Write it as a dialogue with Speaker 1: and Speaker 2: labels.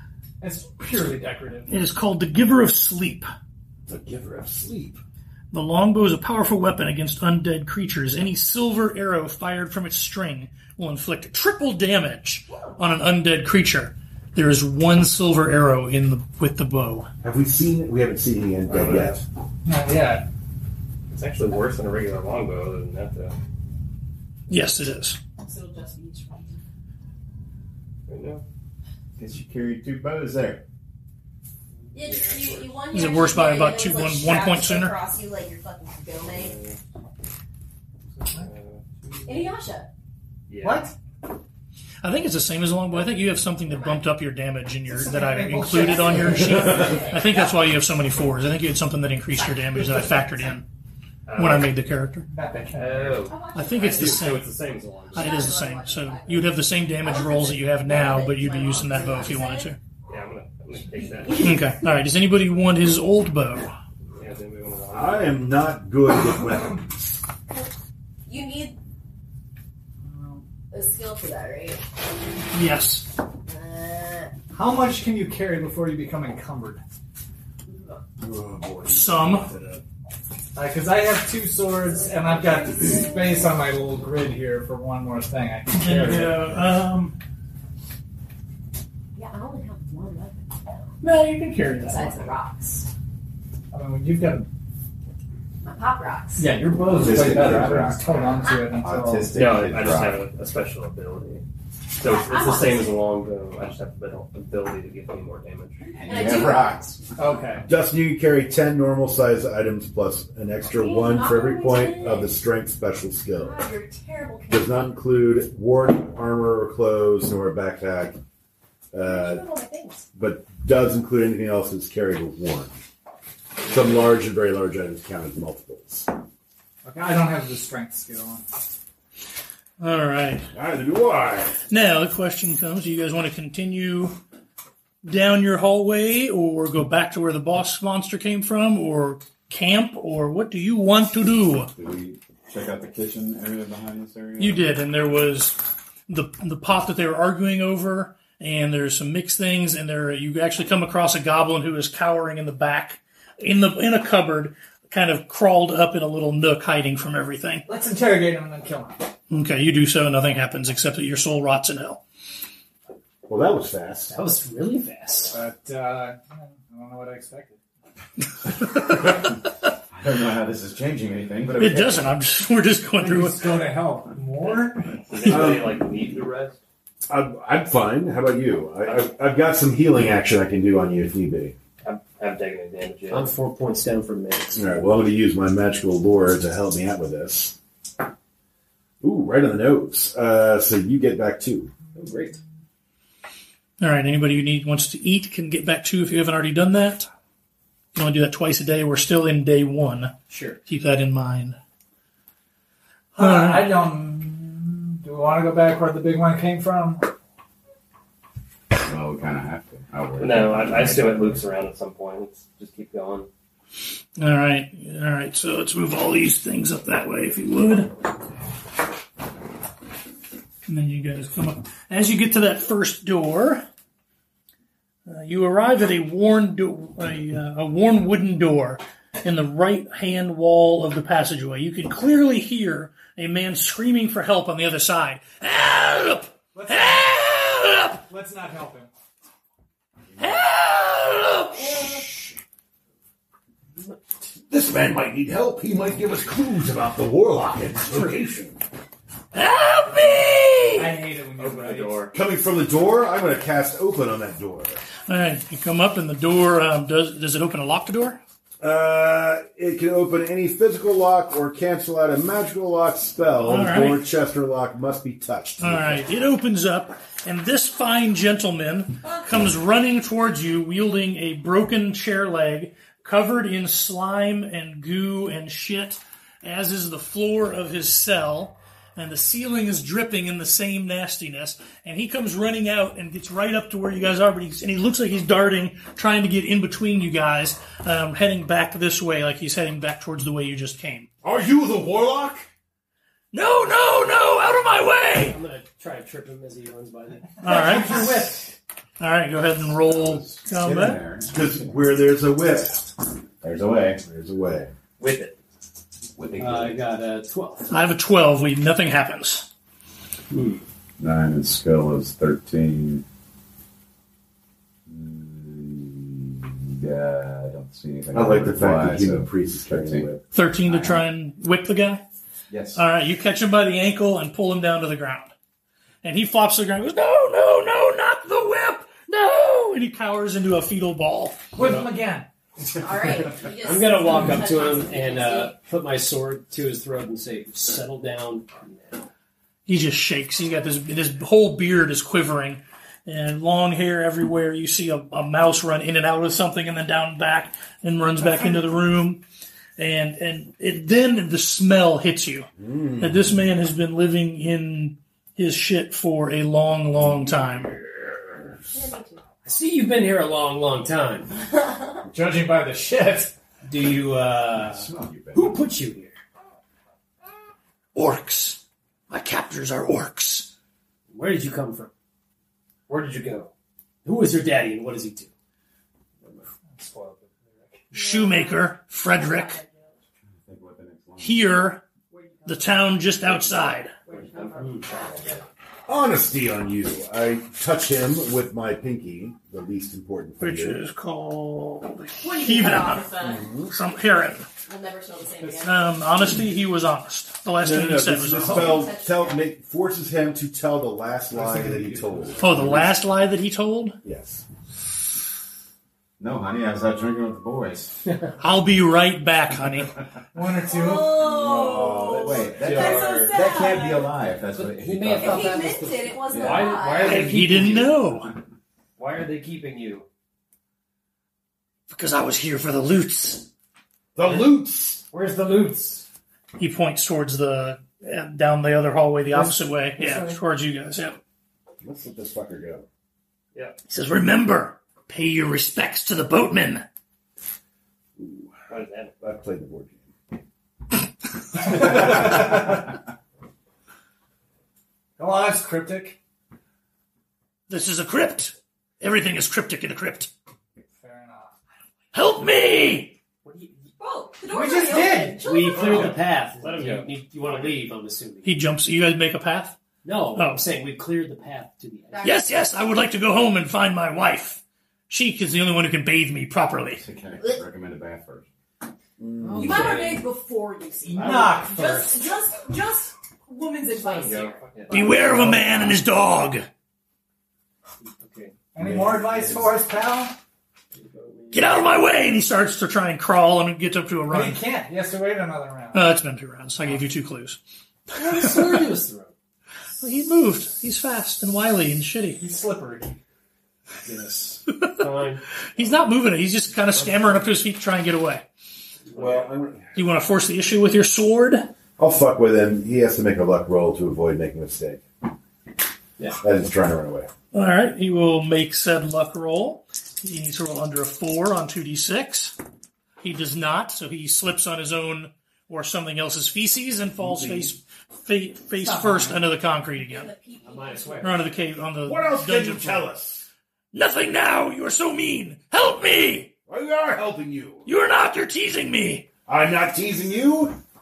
Speaker 1: It's purely decorative.
Speaker 2: It is called the Giver of Sleep.
Speaker 3: The giver of sleep.
Speaker 2: The longbow is a powerful weapon against undead creatures. Any silver arrow fired from its string will inflict triple damage on an undead creature. There is one silver arrow in the with the bow.
Speaker 3: Have we seen it? We haven't seen any end
Speaker 4: Uh,
Speaker 3: yet.
Speaker 1: Not yet.
Speaker 4: It's actually worse than a regular longbow, other than that, though.
Speaker 2: Yes, it is.
Speaker 5: So it'll just be each one.
Speaker 4: Right now?
Speaker 6: Guess you carried two bows there.
Speaker 5: It's, you, you won
Speaker 2: Is
Speaker 5: your
Speaker 2: it worse by
Speaker 5: engineering,
Speaker 2: about
Speaker 5: it
Speaker 2: two-
Speaker 5: was
Speaker 2: one-
Speaker 5: like
Speaker 2: one point
Speaker 5: strapped
Speaker 2: sooner?
Speaker 5: Across you like your fucking Kagome. Inuyasha.
Speaker 4: Yeah.
Speaker 1: What?
Speaker 2: I think it's the same as a longbow. I think you have something that bumped up your damage in your that I included on your sheet. I think that's why you have so many fours. I think you had something that increased your damage that I factored in
Speaker 4: Uh,
Speaker 2: when I made the character.
Speaker 1: Not that kind.
Speaker 4: Oh.
Speaker 2: I think it's the
Speaker 4: So
Speaker 2: same.
Speaker 4: it's the same as a longbow.
Speaker 2: It is the same. So you'd have the same damage rolls that you have now, but you'd be using that bow if you wanted to.
Speaker 4: Yeah, I'm gonna, I'm gonna take that.
Speaker 2: Okay. All right. Does anybody want his old bow?
Speaker 4: Yeah, does anybody want a longbow?
Speaker 3: I am not good with weapons.
Speaker 5: You need a skill for that, right?
Speaker 2: Yes.
Speaker 5: Uh,
Speaker 1: How much can you carry before you become encumbered?
Speaker 3: Oh boy.
Speaker 2: Some.
Speaker 1: Because Uh, I have two swords, and I've got space on my little grid here for one more thing. I can
Speaker 2: There
Speaker 1: carry
Speaker 2: we
Speaker 1: it.
Speaker 2: go. Um,
Speaker 5: Yeah, I only have one weapon
Speaker 2: no, you can carry that.
Speaker 5: besides the rocks.
Speaker 1: I mean, when you've got
Speaker 5: My pop rocks.
Speaker 1: yeah, your bow is way
Speaker 6: Autistic
Speaker 1: better.
Speaker 6: kid
Speaker 1: I just hold on to it until.
Speaker 6: Autistic.
Speaker 4: No,
Speaker 6: kid
Speaker 4: I just
Speaker 6: rock.
Speaker 4: have a, a special ability. So it's, it's the same as a longbow. I just have the abil- ability to give me more damage.
Speaker 6: And
Speaker 5: And I
Speaker 6: you have
Speaker 5: do-
Speaker 6: rocks.
Speaker 1: Okay.
Speaker 3: Dustin, you can carry 10 normal size items plus an extra
Speaker 5: Oh,
Speaker 3: one for every
Speaker 5: not
Speaker 3: point
Speaker 5: good.
Speaker 3: of the strength special skill.
Speaker 5: God, you're a terrible.
Speaker 3: Does not include ward armor or clothes nor a backpack,
Speaker 5: Where'd
Speaker 3: uh,
Speaker 5: you put all my things?
Speaker 3: but does include anything else that's carried with worn. Some large and very large items count as multiples.
Speaker 1: Okay. I don't have the strength skill. on.
Speaker 2: All right.
Speaker 3: Neither do I.
Speaker 2: Now the question comes: Do you guys want to continue down your hallway, or go back to where the boss monster came from, or camp, or what do you want to do?
Speaker 6: Did we check out the kitchen area behind this area?
Speaker 2: You did, and there was the the pot that they were arguing over, and there's some mixed things, and there you actually come across a goblin who is cowering in the back in the in a cupboard, kind of crawled up in a little nook, hiding from everything.
Speaker 1: Let's interrogate him and then kill him.
Speaker 2: Okay, you do so, nothing happens except that your soul rots in hell.
Speaker 3: Well, that was fast.
Speaker 7: That was really fast.
Speaker 1: But uh, I don't know what I expected.
Speaker 6: I don't know how this is changing anything, but
Speaker 2: It doesn't. I'm just we're just going through.
Speaker 1: Let's go to hell. More?
Speaker 4: Does anybody like need the rest?
Speaker 3: I'm, I'm fine. How about you? I, I've, I've got some healing action I can do on you if need be.
Speaker 4: I haven't taken any damage yet.
Speaker 7: I'm four points down for minutes.
Speaker 3: All right. Well, I'm going to use my magical lore to help me out with this. Ooh, right on the nose. Uh, so you get back two.
Speaker 7: Oh, great.
Speaker 2: All right, anybody who need wants to eat can get back to if you haven't already done that. You want to do that twice a day. We're still in day one.
Speaker 1: Sure.
Speaker 2: Keep that in mind.
Speaker 1: Uh, I don't. Do we want to go back where the big one came from?
Speaker 6: Well, we kind of have to. Oh, we're-
Speaker 4: No, I, I assume it loops around at some point. Let's just keep going.
Speaker 2: All right, all right. So let's move all these things up that way, if you would. And then you guys come up. As you get to that first door, uh, you arrive at a worn do- a, uh, a worn wooden door in the right hand wall of the passageway. You can clearly hear a man screaming for help on the other side. Help!
Speaker 1: Let's,
Speaker 2: Help!
Speaker 1: let's not help him.
Speaker 2: Help!
Speaker 3: This man might need help. He might give us clues about the warlock and his location.
Speaker 2: Help me!
Speaker 1: I hate it when you're right.
Speaker 4: Door.
Speaker 3: Coming from the door, I'm going to cast open on that door.
Speaker 2: All right, you come up and the door um, does does it open and lock the door?
Speaker 3: Uh, it can open any physical lock or cancel out a magical lock spell.
Speaker 2: All right.
Speaker 3: Door chest or lock must be touched.
Speaker 2: All right, it opens up, and this fine gentleman comes running towards you, wielding a broken chair leg, covered in slime and goo and shit, as is the floor of his cell, and the ceiling is dripping in the same nastiness. And he comes running out and gets right up to where you guys are, but he's, and he looks like he's darting, trying to get in between you guys, um, heading back this way, like he's heading back towards the way you just came.
Speaker 3: Are you the warlock?
Speaker 2: No, no, no! Out of my way!
Speaker 7: I'm gonna try to trip him as he runs by me.
Speaker 2: All right. All right, go ahead and roll
Speaker 6: Get in
Speaker 2: combat.
Speaker 6: there.
Speaker 3: Because where there's a whip,
Speaker 6: There's a way.
Speaker 3: there's a way.
Speaker 4: With it.
Speaker 6: Whipping
Speaker 7: Uh, I got a 12.
Speaker 2: I have a 12. We nothing happens.
Speaker 6: Nine and skill is thirteen. Mm, Yeah, I don't see anything.
Speaker 3: I like the fact
Speaker 6: Why,
Speaker 3: that human
Speaker 6: so-
Speaker 3: priest is carrying a
Speaker 6: Thirteen.
Speaker 3: whip.
Speaker 2: 13 to try and whip the guy.
Speaker 6: Yes.
Speaker 2: All right, you catch him by the ankle and pull him down to the ground. And he flops to the ground and goes, No, no, no, not the whip! No! And he cowers into a fetal ball.
Speaker 1: Whip him again.
Speaker 5: All right. you just-
Speaker 7: I'm gonna walk up to him and uh, put my sword to his throat and say, "Settle down." now."
Speaker 2: He just shakes. He's got this, his whole beard is quivering and long hair everywhere. You see a, a mouse run in and out of something and then down and back and runs back into the room. And, and it, then the smell hits you that this man has been living in his shit for a long, long time.
Speaker 5: Yeah, me too.
Speaker 7: I see you've been here a long, long time.
Speaker 1: Judging by the shit.
Speaker 7: Do you? uh...
Speaker 6: Smell you, Ben.
Speaker 7: Who put you here?
Speaker 2: Orcs. My captors are orcs.
Speaker 7: Where did you come from? Where did you go? Who is your daddy and what does he do?
Speaker 2: Shoemaker, Frederick, here, the town just outside.
Speaker 3: Honesty on you. I touch him with my pinky, the least important
Speaker 2: Which
Speaker 3: finger.
Speaker 2: is called
Speaker 5: When you cut
Speaker 2: Heron.
Speaker 5: off, uh,
Speaker 2: Some Heron.
Speaker 5: we'll never smell the same again.
Speaker 2: Um, honesty, he was honest. The last
Speaker 3: No, no,
Speaker 2: thing
Speaker 3: no.
Speaker 2: he
Speaker 3: This,
Speaker 2: said was "Oh."
Speaker 3: this
Speaker 2: honest.
Speaker 3: spell tell, make, forces him to tell the last lie that he told.
Speaker 2: Oh, the last lie that he told?
Speaker 3: Yes.
Speaker 6: No, honey, I was out drinking with the boys.
Speaker 2: I'll be right back, honey.
Speaker 1: One or two.
Speaker 5: Oh,
Speaker 6: Oh, wait, that,
Speaker 5: That's so sad.
Speaker 6: that can't be a lie if that's what
Speaker 7: He may have
Speaker 5: If
Speaker 7: thought
Speaker 5: he
Speaker 7: that was
Speaker 5: meant it, it wasn't
Speaker 6: Why-
Speaker 5: a
Speaker 7: why-
Speaker 5: lie.
Speaker 2: And he didn't know.
Speaker 4: Why are they keeping you?
Speaker 2: Because I was here for the loots.
Speaker 3: The loots.
Speaker 7: Where's the loots?
Speaker 2: He points towards the uh, down the other hallway, the opposite way.
Speaker 1: this
Speaker 2: Yeah,
Speaker 1: way.
Speaker 2: towards you guys. Yeah.
Speaker 3: Let's let this fucker go.
Speaker 2: He says, "Remember, pay your respects to the boatman."
Speaker 4: Why is that?
Speaker 3: I've played the board game.
Speaker 1: Come on, it's cryptic.
Speaker 2: This is a crypt. Everything is cryptic in a crypt.
Speaker 1: Fair enough.
Speaker 2: Help me!
Speaker 7: What do you,
Speaker 5: Oh, the door's
Speaker 1: We just
Speaker 5: already
Speaker 1: did.
Speaker 5: open. Shut
Speaker 7: we
Speaker 5: the fuck
Speaker 7: cleared
Speaker 5: up.
Speaker 7: the path. Let him
Speaker 4: Yeah.
Speaker 7: go. You, you want to leave, I'm assuming.
Speaker 2: He jumps. You guys make a path.
Speaker 7: no,
Speaker 2: Oh.
Speaker 7: I'm saying we cleared the path to the exit.
Speaker 2: Yes, yes. I would like to go home and find my wife. She is the only one who can bathe me properly.
Speaker 6: Can I recommend a bath first?
Speaker 5: You might have made before you see. her.
Speaker 1: Knock first.
Speaker 5: Just, just, just woman's advice
Speaker 4: Yeah.
Speaker 5: here.
Speaker 2: Beware of a man and his dog.
Speaker 7: Okay.
Speaker 1: Any more advice for us, pal?
Speaker 2: Get out of my way! And he starts to try and crawl and gets up to a
Speaker 1: Well, he
Speaker 2: run.
Speaker 1: can't. He has to wait another round.
Speaker 2: Uh, it's been two rounds. I gave you two clues.
Speaker 7: Throw the sword to his throat.
Speaker 2: Well, he moved. He's fast and wily and shitty.
Speaker 1: He's slippery.
Speaker 7: Yes. Fine.
Speaker 2: He's not moving it. He's just kind of stammering up to his feet to try and get away.
Speaker 3: Well, I'm,
Speaker 2: You want to force the issue with your sword?
Speaker 3: I'll fuck with him. He has to make a luck roll to avoid making a mistake.
Speaker 7: Yeah.
Speaker 3: I was trying to run away.
Speaker 2: All right, he will make said luck roll. He needs to roll under a four on two d six. He does not, so he slips on his own or something else's feces and falls face fa- face first under the concrete
Speaker 5: The
Speaker 2: again,
Speaker 5: pee-pee.
Speaker 7: I might swear.
Speaker 2: or under the cave on the.
Speaker 3: What else can
Speaker 2: dungeon
Speaker 3: you tell
Speaker 2: floor.
Speaker 3: us?
Speaker 2: Nothing now. You are so mean. Help me!
Speaker 3: We are helping you.
Speaker 2: You are not. You're teasing me.
Speaker 3: I'm not teasing you.
Speaker 6: Oh